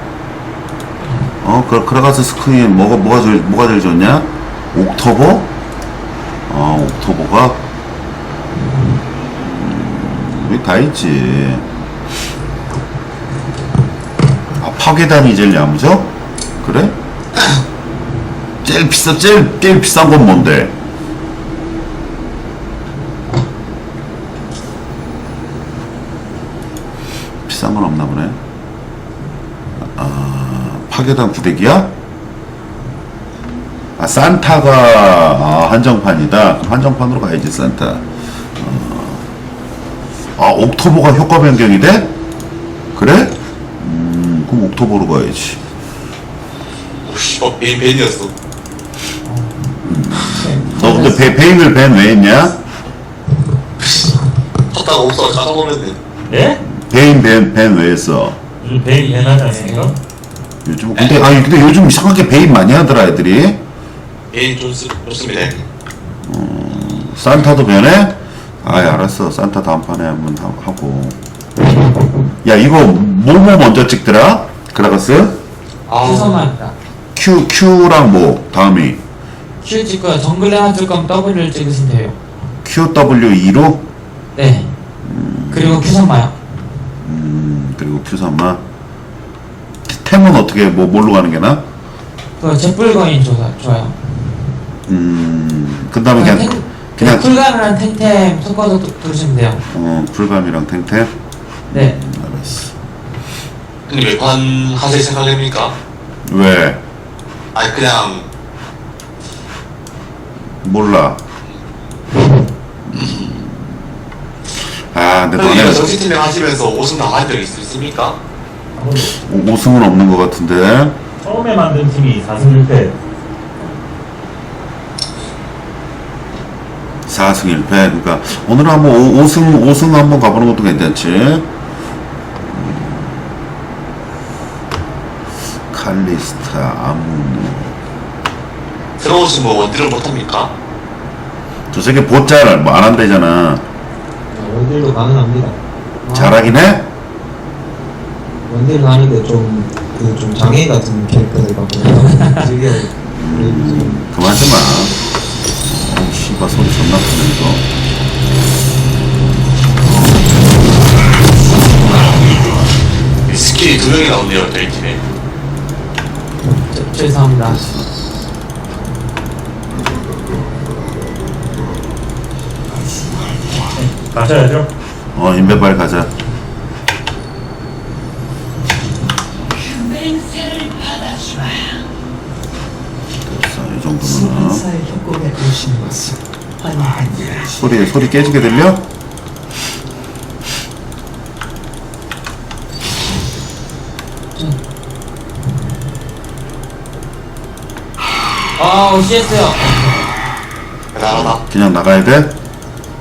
어, 그, 그라가스 스킨 뭐가, 뭐가 제일, 뭐가 제일 좋냐? 옥토버? 어, 옥토버가? 음, 여기 다 있지. 아, 파괴단이 제일 야무져? 그래? 제일 비싸, 제일, 제일 비싼 건 뭔데? 비싼 건 없나 보네. 파괴단 구대기야? 아 산타가 아, 한정판이다. 그럼 한정판으로 가야지 산타. 어. 아 옥토버가 효과 변경이 돼? 그래? 음 그럼 옥토버로 가야지. 오씨, 어, 베인 베인이었어. 너 근데 베, 베인을 벤 왜 했냐? 쳤다가 없어 까먹었는데. 예? 베인 벤 벤왜 했어? 요즘 베인 배나지 않습니까? 요즘 근데 아니 근데 요즘 이상하게 베인 많이 하더라 애들이. 좀 쓰, 좋습니다. 형님. 산타도 변해? 아이 알았어 산타 다음 판에 한번 하- 하고 야 이거 뭐뭐 먼저 찍더라? 그라가스? 큐선만입니다. Q, Q랑 뭐 다음이 큐 찍고요. 정글레 하실 거면 W를 찍으시면 돼요. QW2로 네. 그리고 큐선마요. 음, 그리고 Q3마 템은 어떻게 뭐 뭘로 가는 게 나? 그 jet불거인 좋아, 좋아요. 음, 그 다음에 그냥 탱- 그냥 쿨감이랑 탱템 섞어서 두- 두르시면 돼요. 어, 불감이랑 탱템 네. 알았어 근데 몇판 하실 생각입니까? 왜? 아니 그냥 몰라 아 근데 이거 너네 정치팀장 하시면서 오승 나간 적 있- 있습니까? 한 번도. 5승은 없는 것 같은데. 처음에 만든 팀이 4승 1패. 4승 1패. 그러니까 오늘 한번 5, 승 5승 한번 가보는 것도 괜찮지. 음. 칼리스타, 아무누. 들어오신 뭐 원딜을 못합니까? 저 새끼 보짤 뭐안 한대잖아. 원딜도 가능합니다. 잘하긴 해? 원딜은 하는데 좀, 그, 좀 장애인 같은 캐릭터들 갖고 즐겨. 음, 그만 좀 마. 어우, 씨발, 소리 존나 크네, 이거. 이 스킬이 두 명이 나오네요, 저희 팀에. 죄- 죄송합니다. 가셔야죠. 어, 인베 빨리 가자. 수반사의 협곡에 오신 것을 환영합니다. 소리, 소리 깨지게 들려? 아, OCS요. 대단하다. 그냥 나가야 돼?